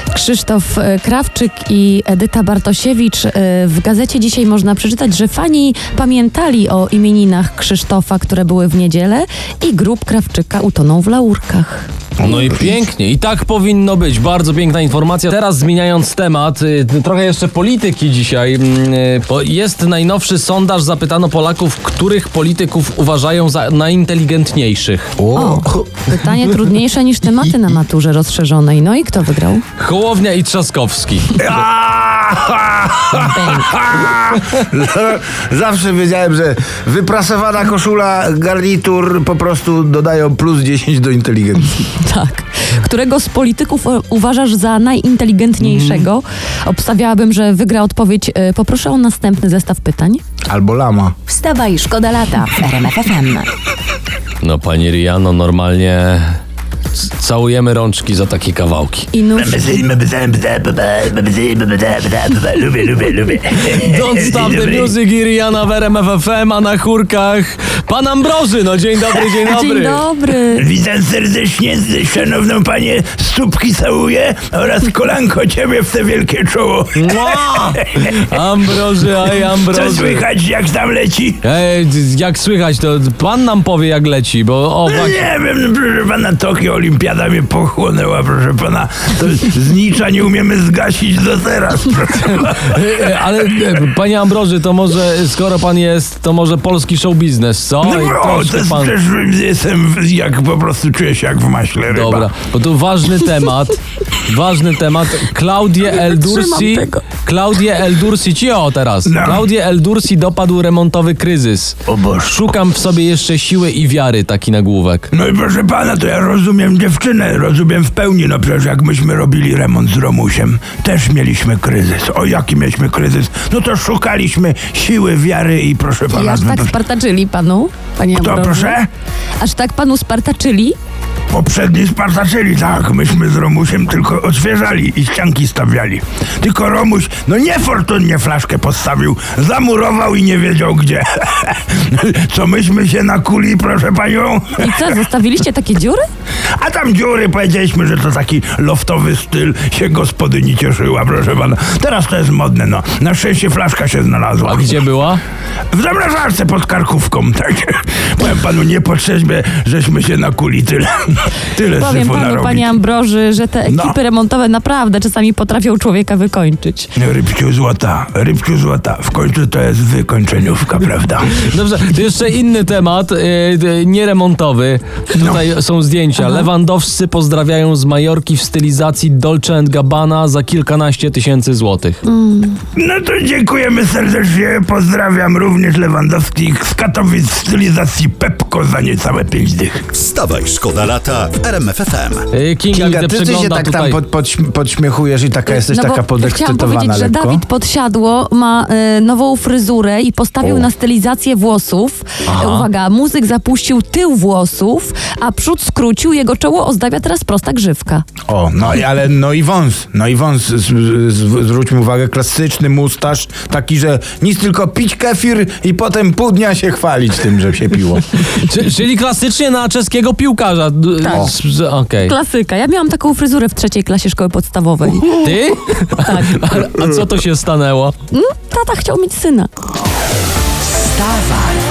Krzysztof e, Krawczyk i Edyta Bartosiewicz. e, W gazecie dzisiaj można przeczytać, że fani pamiętali o imieninach Krzysztofa, które były w niedzielę i grób Krawczyka utonął w laurkach. No i pięknie. I tak powinno być. Bardzo piękna informacja. Teraz zmieniając temat, y, trochę jeszcze polityki dzisiaj. mm, y, bo Jest najnowszy sondaż. Zapytano Polaków, których polityków uważają za najinteligentniejszych. O, pytanie trudniejsze niż tematy na maturze rozszerzonej. No i kto wygrał? Hołownia i Trzaskowski. Zawsze wiedziałem, że wyprasowana koszula, garnitur po prostu dodają plus 10 do inteligencji. Tak. Którego z polityków e, uważasz za najinteligentniejszego? Obstawiałabym, że wygra odpowiedź. e, Poproszę o następny zestaw pytań. Albo lama. Wstawaj, szkoda lata w RMF FM. No pani Riano, normalnie c- całujemy rączki za takie kawałki. I nóż Lubię, lubię, lubię. Don't Stop the Music i Rihanna w RMF FM, a na chórkach pan Ambroży. No dzień dobry, dzień dobry. Dzień dobry. Witam serdecznie, szanowną panie, stópki całuję oraz kolanko ciebie w te wielkie czoło. Mua! Ambroży, aj Co Ambroży. słychać, jak tam leci? Ej, d- jak słychać, to pan nam powie jak leci, bo o No wak- nie wiem, no proszę pana, Tokio Olimpiada mnie pochłonęła, proszę pana. To znicza nie umiemy zgasić do teraz, proszę pana. e, e, ale e, panie Ambroży, to może skoro pan jest, to może polski show biznes, co? No, I bro, to troszkę jest pan- też jestem w- jak po prostu czuję się jak w maśle ryba. Dobra, bo tu ważny temat, ważny temat. Klaudię tak Eldursi, Klaudię Eldursi, cio teraz. No. Klaudię Eldursi dopadł remontowy kryzys. O Boże. Szukam w sobie jeszcze siły i wiary, taki nagłówek. No i proszę pana, to ja rozumiem dziewczynę, rozumiem w pełni, no przecież jak myśmy robili remont z Romusiem, też mieliśmy kryzys. O jaki mieliśmy kryzys? No to szukaliśmy siły, wiary i proszę pana... Aż tak no to- spartaczyli panu, panie Kto, Ambroży? proszę? Aż tak panu spartaczyli? Poprzedni spartaczyli, tak. Myśmy z Romusiem tylko odświeżali i ścianki stawiali. Tylko Romuś, no niefortunnie flaszkę postawił, zamurował i nie wiedział gdzie. Co myśmy się nakuli, proszę panią? I co, zostawiliście takie dziury? A tam dziury powiedzieliśmy, że to taki loftowy styl, się gospodyni cieszyła, proszę pana. Teraz to jest modne, no. Na szczęście flaszka się znalazła. A gdzie była? W zamrażarce pod karkówką, tak. Powiem panu, nie po trzeźbie, żeśmy się nakuli tyle. Tyle Powiem syfu panu, narobili. panie Ambroży, że te ekipy No. remontowe naprawdę czasami potrafią człowieka wykończyć. Rybciu złota, rybciu złota. W końcu to jest wykończeniówka, prawda? Dobrze, to jeszcze inny temat, y, y, nieremontowy. Tutaj No. są zdjęcia. Lewandowscy pozdrawiają z Majorki w stylizacji Dolce Gabbana za kilkanaście tysięcy złotych. Mm. No to dziękujemy serdecznie. Pozdrawiam również Lewandowskich z Katowic w stylizacji Pepko za niecałe pięć dych. Wstawaj, szkoda lata w RMF FM. Y, Kinga, Kinga, widzę, ty, ty się przegląda tak tutaj. tam pod, podśm- podśmiechujesz i taka jesteś No bo taka Chciałam podekscytowana powiedzieć, że lekko. Dawid Podsiadło ma e, nową fryzurę i postawił O. na stylizację włosów. E, Uwaga, muzyk zapuścił tył włosów, a przód skrócił, jego czoło ozdabia teraz prosta grzywka. O, no i, ale no i wąs, no i wąs, z, z, z, zwróćmy uwagę, klasyczny mustaż, taki, że nic tylko pić kefir i potem pół dnia się chwalić tym, że się piło. Czy, czyli klasycznie na czeskiego piłkarza. D- Tak. s- s- Okej. Klasyka. Ja miałam taką fryzurę w trzeciej klasie szkoły podstawowej. Tak. Ty? A, a co to się stanęło? Mm, Tata chciał mieć syna.